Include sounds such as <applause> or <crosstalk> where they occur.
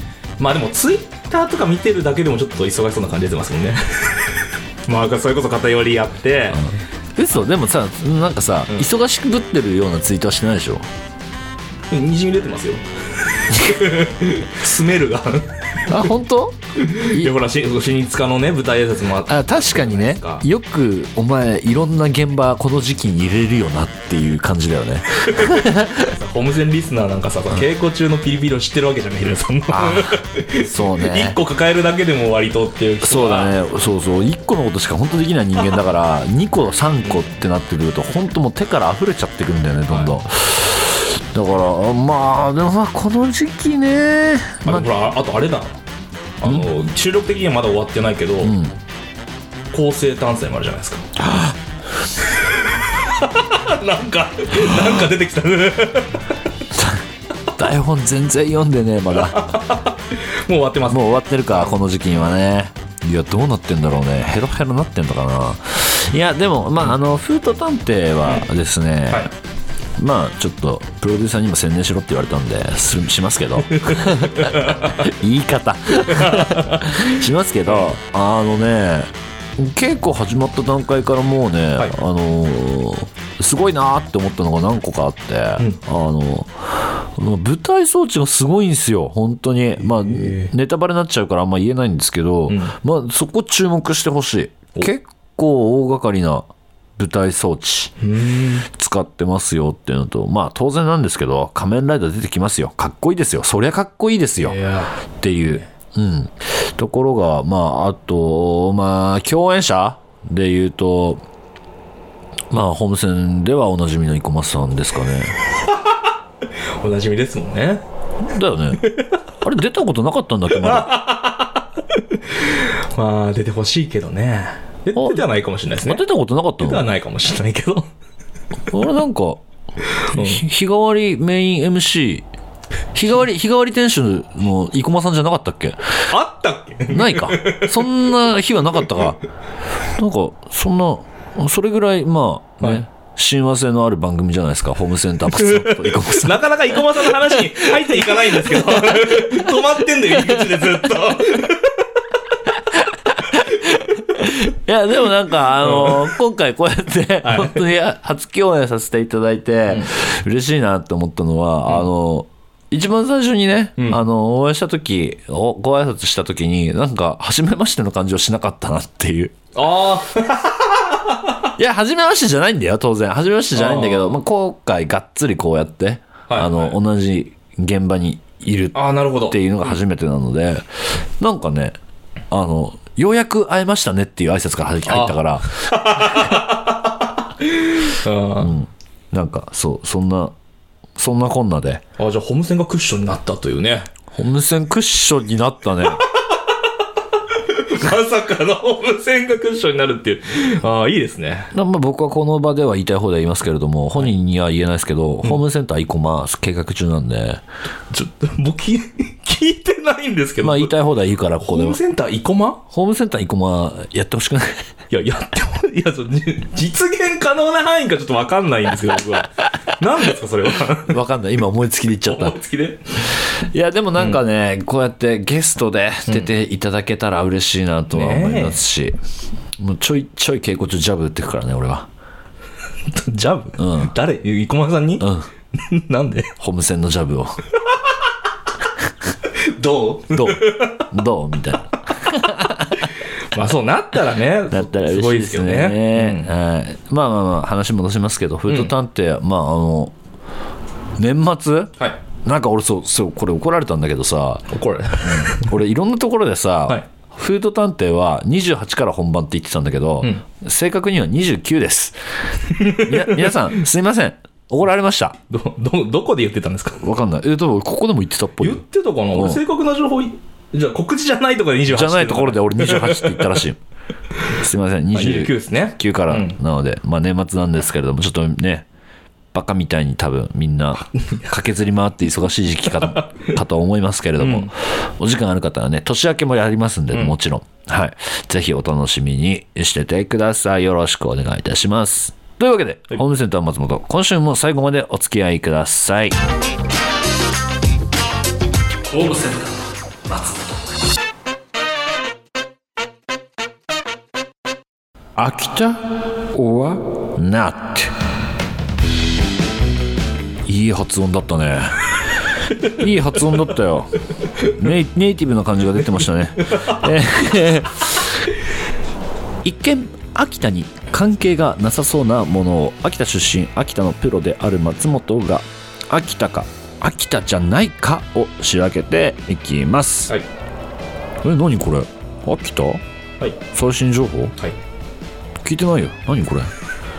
まあでもツイッターとか見てるだけでもちょっと忙しそうな感じ出てますもん <laughs> ねまあそれこそ偏りやって、嘘でもさなんかさ、忙しくぶってるようなツイートはしてないで <laughs> しょにじみ出てますよスメルがあ本当いやほらし新日課のね舞台挨拶もあってあ確かにねかよくお前いろんな現場この時期に入れるよなっていう感じだよ <laughs> ねホームセンリスナーなんかさ、稽古中のピリピリを知ってるわけじゃないヒロさんもそう <laughs> 一個抱えるだけでも割とっていうそうだねそうそう1個のことしか本当できない人間だから <laughs> 2個3個ってなってくると本当もう手から溢れちゃってくんだよねどんどん、だからまあでもまあこの時期ね、あまとほらあとあれだあの収録的にはまだ終わってないけど、構成単線もあるじゃないですか <laughs> なんかなんか出て <laughs> きたもあ台本全然読んでねまだう終わってますもう終わってるかこの時期にはねいやどうなってんだろうねヘロヘロなってんのかないやでもまああのフート探偵はですね、はいまあちょっとプロデューサーにも宣伝しろって言われたんですしますけど言い <laughs> 方しますけどあのね稽古始まった段階からもうね、はいあのーすごいなーって思ったのが何個かあって、あの舞台装置がすごいんですよ本当にまあネタバレになっちゃうからあんま言えないんですけど、まあそこ注目してほしい結構大掛かりな舞台装置使ってますよっていうのとまあ当然なんですけど仮面ライダー出てきますよかっこいいですよそりゃかっこいいですよいやっていう、うん、ところがまああとまあ共演者で言うとまあ、ホームセンではおなじみの生駒さんですかね。おなじみですもんね。だよね。あれ、出たことなかったんだっけ、まだ。まあ、出てほしいけどね。で出てはないかもしれないですあね。 <laughs> 出たことなかった出てはのないかもしれないけど。 <laughs> あれ、なんか、うんひ日替わりメイン MC、日替わり、日替わり店主の生駒さんじゃなかったっけあったっけないか。そんな日はなかったか。なんか、そんな、それぐらい、まあ、ね、はい親和性のある番組じゃないですか、ホームセンター松本と生駒さん。なかなか生駒さんの話に入っていかないん <laughs> ですけど、止まってんだよ、入り口でずっと。いや、でもなんか、あの今回こうやって、はい本当に初共演させていただいて、嬉しいなって思ったのは、あの一番最初にね、んあの、応援した時、おご挨拶した時に、なんか、初めましての感じをしなかったなって <laughs> いう。あいや、初めましてじゃないんだよ、当然。初めましてじゃないんだけど、あーまあ、今回がっつりこうやって、はいあの、は同じ現場にいるあ、ああ、なるほど。っていうのが初めてなので、なんかね、あの、ようやく会えましたねっていう挨拶から入ったから、うんなんか、そう、そんな、そんなこんなで、あ、じゃあ、ホームセンがクッションになったというね。ホームセンクッションになったね。まさかのホームセンがクッションになるっていう。ああ、いいですね。な <laughs> まあ、僕はこの場では言いたい放題言いますけれども、本人には言えないですけど、ホームセンターイコマ計画中なんで、ちょっと、僕聞い、聞いてないんですけど。まあ言いたい放題言うから、こホこでーはム。センター生駒ホームセンターイコマやってほしくないいや、やっても、いや、そうじ実現可能な範囲かちょっとわかんないんですけど、僕は。何ですか、それは。 <laughs> わかんない。今思いつきで言っちゃった <laughs> 思い。つきで。 <laughs> いや、でもなんかね、こうやってゲストで出ていただけたら嬉しいなとは思いますし、もうちょいちょい稽古中ジャブ打ってくからね、俺は。ジャブ、うん誰生駒さんに、うん。 <laughs> なんでホームセンのジャブを。どうどう <laughs> どうみたいな。 <laughs> まあそうなったらね。だったら嬉しいですよね。ごいですよね。はい。まあまあまあ、話戻しますけど、フード探偵、まああの、年末はい。なんか俺そう、そう、これ怒られたんだけどさ、怒る。俺いろんなところでさ、 <laughs> はいフード探偵は28から本番って言ってたんだけど、正確には29です。 <laughs> みな皆さん、すいません。怒られました。ど、ど、どこで言ってたんですかわかんない。え、多分ここでも言ってたっぽい言っよ。てたかな、うん俺正確な情報い、じゃあ告知じゃないところで28。じゃないところで。俺28って言ったら <laughs> しい。すいません、あ29 29ですね。からうんなので、まあ年末なんですけれども、ちょっとね、バカみたいに多分みんな駆けずり回って忙しい時期か <laughs> かと思いますけれども、お時間ある方はね、年明けもやりますんで、もちろん。はい。ぜひお楽しみにしててください。よろしくお願いいたします。というわけで、ホームセンター松本、今週も最後までお付き合いください。ホームセンター秋田 or not いい発音だった <laughs> ねいい発音だったよネイネイティブな感じが出てましたね、えー一見秋田に関係がなさそうなものを秋田出身秋田のプロである松本が秋田か秋田じゃないかを仕分けていきます、はい。え何これ秋田はい。最新情報はい。聞いてないよ何これ